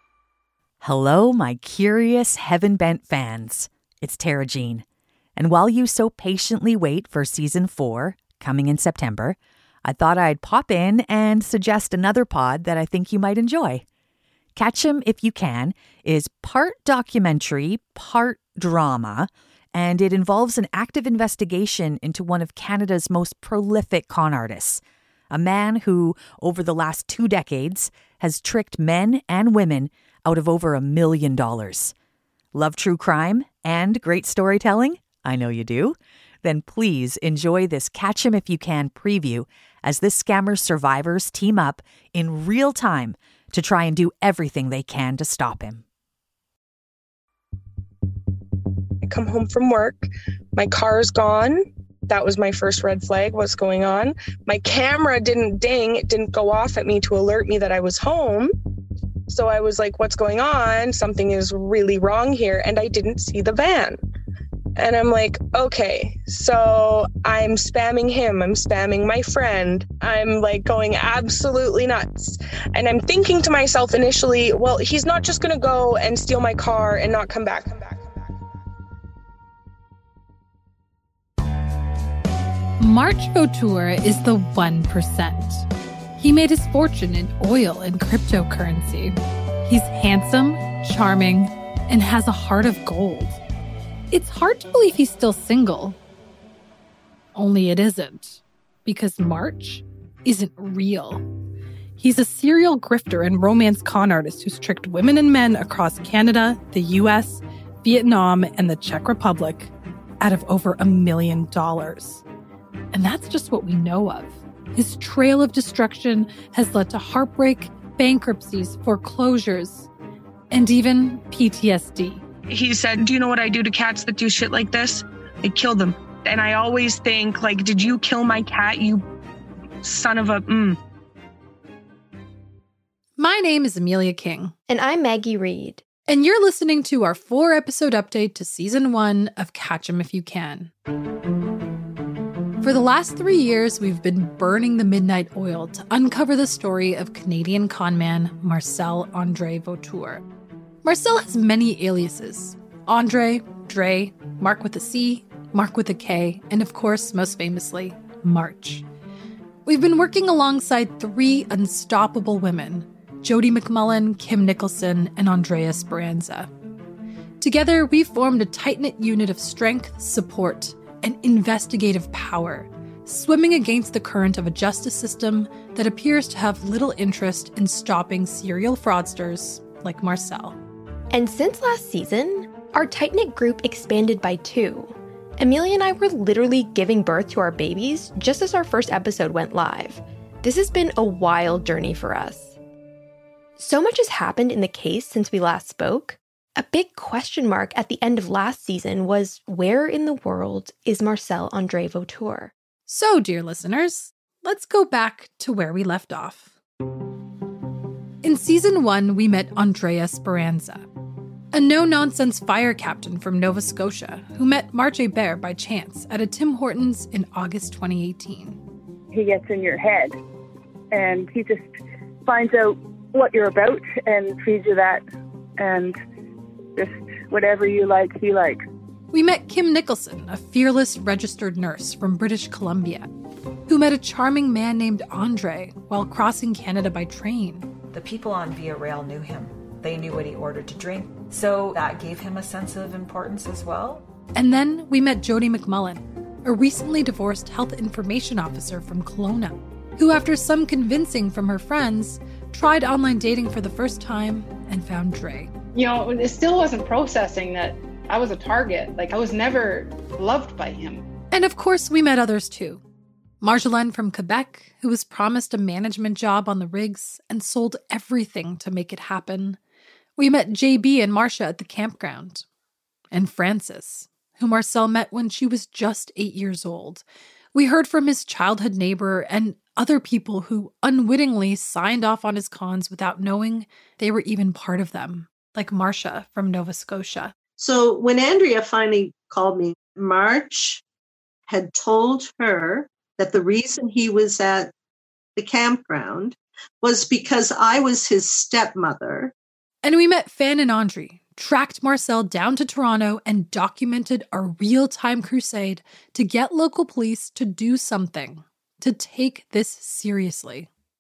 Hello, my curious heaven bent fans. It's Tara Jean. And while you so patiently wait for season four, coming in September, I thought I'd pop in and suggest another pod that I think you might enjoy. Catch Him If You Can is part documentary, part drama, and it involves an active investigation into one of Canada's most prolific con artists, a man who, over the last two decades, has tricked men and women out of over a million dollars. Love true crime and great storytelling? I know you do. Then please enjoy this Catch Him If You Can preview as this scammer's survivors team up in real time to try and do everything they can to stop him. I come home from work, my car's gone. That was my first red flag. What's going on? My camera didn't ding, it didn't go off at me to alert me that I was home. So I was like, what's going on? Something is really wrong here. And I didn't see the van. And I'm like, okay, so I'm spamming him, I'm spamming my friend, I'm like going absolutely nuts. And I'm thinking to myself initially, well, he's not just gonna go and steal my car and not come back. March Vautour is the 1%. He made his fortune in oil and cryptocurrency. He's handsome, charming, and has a heart of gold. It's hard to believe he's still single. Only it isn't, because March isn't real. He's a serial grifter and romance con artist who's tricked women and men across Canada, the US, Vietnam, and the Czech Republic out of over a million dollars. And that's just what we know of. His trail of destruction has led to heartbreak, bankruptcies, foreclosures, and even PTSD he said, Do you know what I do to cats that do shit like this? I kill them. And I always think, like, did you kill my cat, you son of a mm. My name is Emilia King. And I'm Maggie Reid. And you're listening to our four episode update to season one of Catch Him If You Can. For the last three years, we've been burning the midnight oil to uncover the story of Canadian conman Marcel Andre Vautour. Marcel has many aliases Andre, Dre, Mark with a C, Mark with a K, and of course, most famously, March. We've been working alongside three unstoppable women Jody McMullen, Kim Nicholson, and Andrea Speranza. Together, we've formed a tight knit unit of strength, support, and investigative power, swimming against the current of a justice system that appears to have little interest in stopping serial fraudsters like Marcel. And since last season, our tight knit group expanded by two. Emilia and I were literally giving birth to our babies just as our first episode went live. This has been a wild journey for us. So much has happened in the case since we last spoke. A big question mark at the end of last season was where in the world is Marcel Andre Vautour? So, dear listeners, let's go back to where we left off. In season one, we met Andrea Speranza, a no nonsense fire captain from Nova Scotia who met March Bear by chance at a Tim Hortons in August 2018. He gets in your head and he just finds out what you're about and feeds you that and just whatever you like, he likes. We met Kim Nicholson, a fearless registered nurse from British Columbia, who met a charming man named Andre while crossing Canada by train. The people on Via Rail knew him. They knew what he ordered to drink, so that gave him a sense of importance as well. And then we met Jody McMullen, a recently divorced health information officer from Kelowna, who, after some convincing from her friends, tried online dating for the first time and found Dre. You know, it still wasn't processing that I was a target. Like, I was never loved by him. And of course, we met others too. Marjolaine from Quebec, who was promised a management job on the rigs and sold everything to make it happen. We met JB and Marcia at the campground. And Frances, who Marcel met when she was just eight years old. We heard from his childhood neighbor and other people who unwittingly signed off on his cons without knowing they were even part of them, like Marcia from Nova Scotia. So when Andrea finally called me, March had told her that the reason he was at the campground was because I was his stepmother. And we met Fan and Andre, tracked Marcel down to Toronto, and documented a real time crusade to get local police to do something, to take this seriously.